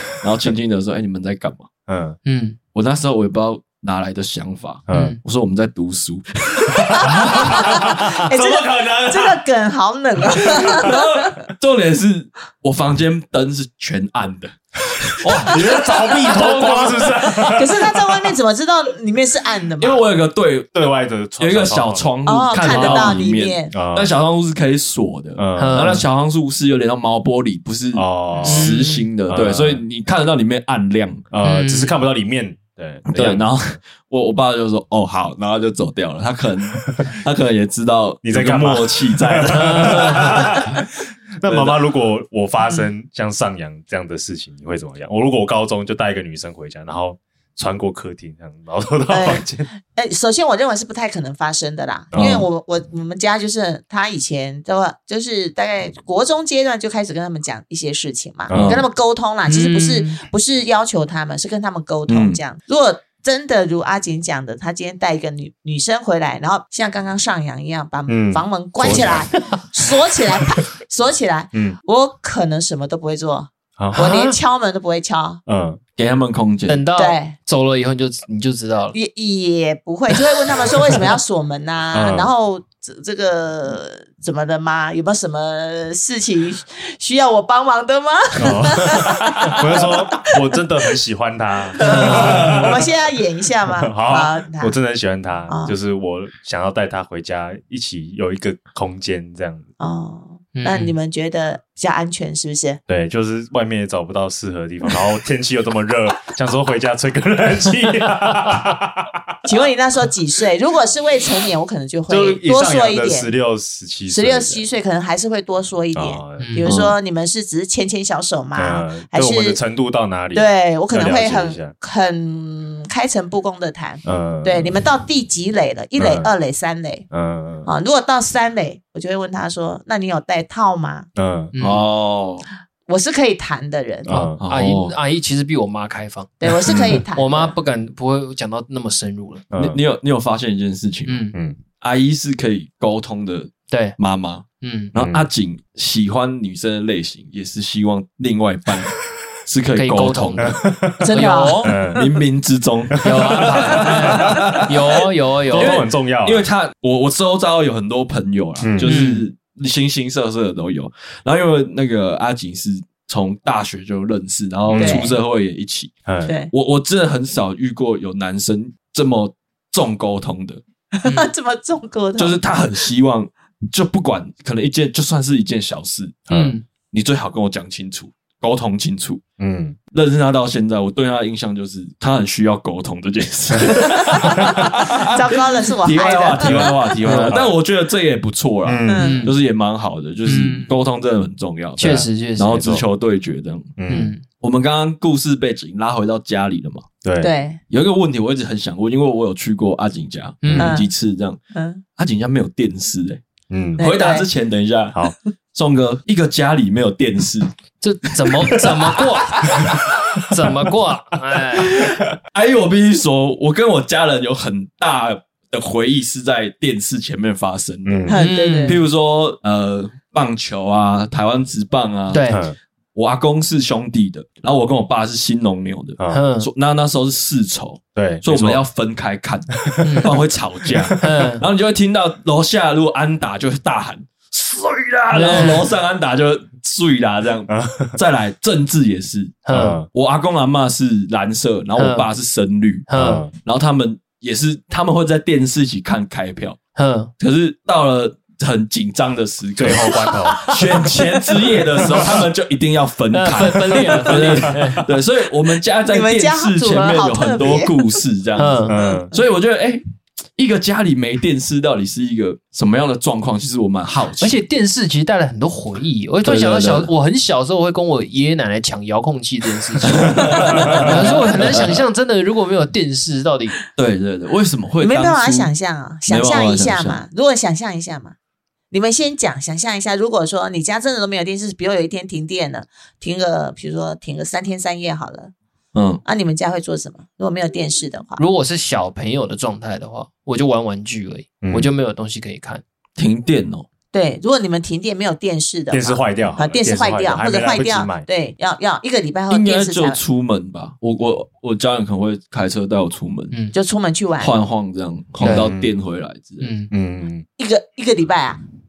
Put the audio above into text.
然后轻轻的说：“哎、你们在干嘛嗯？”嗯我那时候我也不知道哪来的想法，嗯，嗯，我说我们在读书， 哎，这 个可能这个梗好冷啊！重点是我房间灯是全暗的，哇，你在逃避偷光是不 是？可是他在外面怎么知道里面是暗的因为嘛？我有个对对外的窗有一个小，窗哦户，看得到到里面，面。啊但小窗户是可以锁的，嗯然后那小窗户是有点像毛玻璃，不是哦实心的，嗯对，嗯所以你看得到里面暗亮。呃，嗯只是看不到里面，对对，然后我我爸就说：“哦，好。”然后就走掉了。他可 能他可能也知道你在有个干嘛默契在。 那妈妈，如果我发生像上扬这样的事情，你会怎么样？我如果我高中就带一个女生回家，然后穿过客厅这样，然后走到房间，哎，首先我认为是不太可能发生的啦，因嗯为我我我们家就是他以前对吧，就是大概国中阶段就开始跟他们讲一些事情嘛，嗯跟他们沟通啦。其实不是嗯不是要求他们，是跟他们沟通嗯这样。如果真的如阿锦讲的，他今天带一个女女生回来，然后像刚刚上扬一样把嗯房门关起来，锁起来，啪锁起来。嗯，我可能什么都不会做，好，我连敲门都不会敲，啊嗯，给他们空间。等到对走了以后，你就你就 知道了。也也不会，就会问他们说为什么要锁门呐、 嗯然后这这个怎么的吗？有没有什么事情需要我帮 忙的吗？哦我就说我真的很喜欢他，我们现在演一下吗？ 好啊，我真的的很喜欢他，哦就是我想要带他回家，一起有一个空间这样子。哦，嗯那你们觉得比较安全是不是？对，就是外面也找不到适合的地方，然后天气又这么热， 想说回家吹个冷气、啊 请问你那时候几岁？如果是未成年，我可能就就会以多上说扬一的十点，六、十七、十六七岁可能还是会多说一点。啊，嗯比如说，你们是只是牵牵小手吗？嗯还对我们的是程度到哪里？，对我可能会要了解一很下很开诚布公的谈。嗯，对，你们到第几垒了？一垒、嗯二垒、三垒嗯，嗯啊？如果到三垒，我就会问他说：“那你有带套吗嗯，嗯哦，？”我是可以谈的人，嗯哦阿姨阿姨其实比我妈开放，对我是可以谈 的。我妈不敢不会讲到那么深入了。你嗯，你有你有发现一件事情吗？嗯，嗯，阿姨是可以沟通的对，妈妈， 嗯，然后嗯阿景喜欢女生的类型，也是希望另外一 半是可可以以沟沟通通的，真的有啊哦嗯，冥冥之中。 有啊，有 哦有哦有沟通哦，很重要，啊因为他我我周遭有很多朋友啦，嗯就是形形色色的都有。然后因为那个阿景是从大学就认识，然后对出社会也一起。嗯对， 我我真的很少遇过有男生这么重沟通的，嗯这么重沟啊通，就是他很希望，就不管可能一件就算是一件小事，嗯嗯你最好跟我讲清楚，沟通清楚。嗯，认识他到现在，我对他的印象就是他很需要沟通这件 事。糟糕了，是我题害外话，的。题外话，题外 啊话。但我觉得这也不错啦，嗯嗯就是也蛮好的，就是嗯沟通真的很重要。确实确实，然后直球对决这样。嗯，嗯我们刚刚故事背景拉回到家里了嘛？对，对，有一个问题我一直很想问，因为我有去过阿景家嗯几次，这样嗯，阿景家没有电视哎、嗯对回答之前，等一下，好，宋哥，一个家里没有电视，这怎么怎么过？ 怎么过？哎，哎，我必须说，我跟我家人有很大的回忆是在电视前面发生的，嗯，嗯对譬对，如说呃棒球啊，台湾职棒啊， 对嗯我阿公是兄弟的，然后我跟我爸是新农牛的，啊，嗯所那那时候是世仇，对，所以我没们错要分开 看，不然会吵架。嗯然后你就会听到楼下如果安打就会大喊“碎啦”，嗯然后楼上安打就“碎啦”这样啊。 再来政治也是，嗯嗯我阿公阿嬷是蓝色，然后我爸是深绿，嗯嗯然后他们也是他们会在电视一起看开票，嗯，可是到了很紧张的时刻最。后关头，选前之夜的时候，他们就一定要分 那开分，呃分裂了，分裂 了。对，所以我们家在你们电家视组前合面好有很特多别故事这样子，嗯 嗯所以我觉得，哎、一个家里没电视到底是一个什么样的状况？其实我蛮好奇，而且电视其实带来很多回忆。我突然想到小，我很小时候会跟我爷爷奶奶抢遥控器这件事情， 可是我很难想象，真的如果没有电视，到底对对对，为什么会你没办法当初想象啊，没想办法象一下想嘛象。如果想象一下嘛，你们先讲，想象一下，如果说你家真的都没有电视，比如有一天停电了，停个，比如说停个三天三夜好了，嗯，啊，你们家会做什么？如果没有电视的话，如果是小朋友的状态的话，我就玩玩具而已，嗯我就没有东西可以看。停电哦，对，如果你们停电没有电视的话，电视坏掉好了，啊，电视坏掉还或者没来坏不及掉买，对，要要一个礼拜哦后应该电视就才出门吧。我我我家人可能会开车带我出门嗯就出门去玩，晃晃，这样晃到电回来之类的。嗯，嗯，一个一个礼拜啊，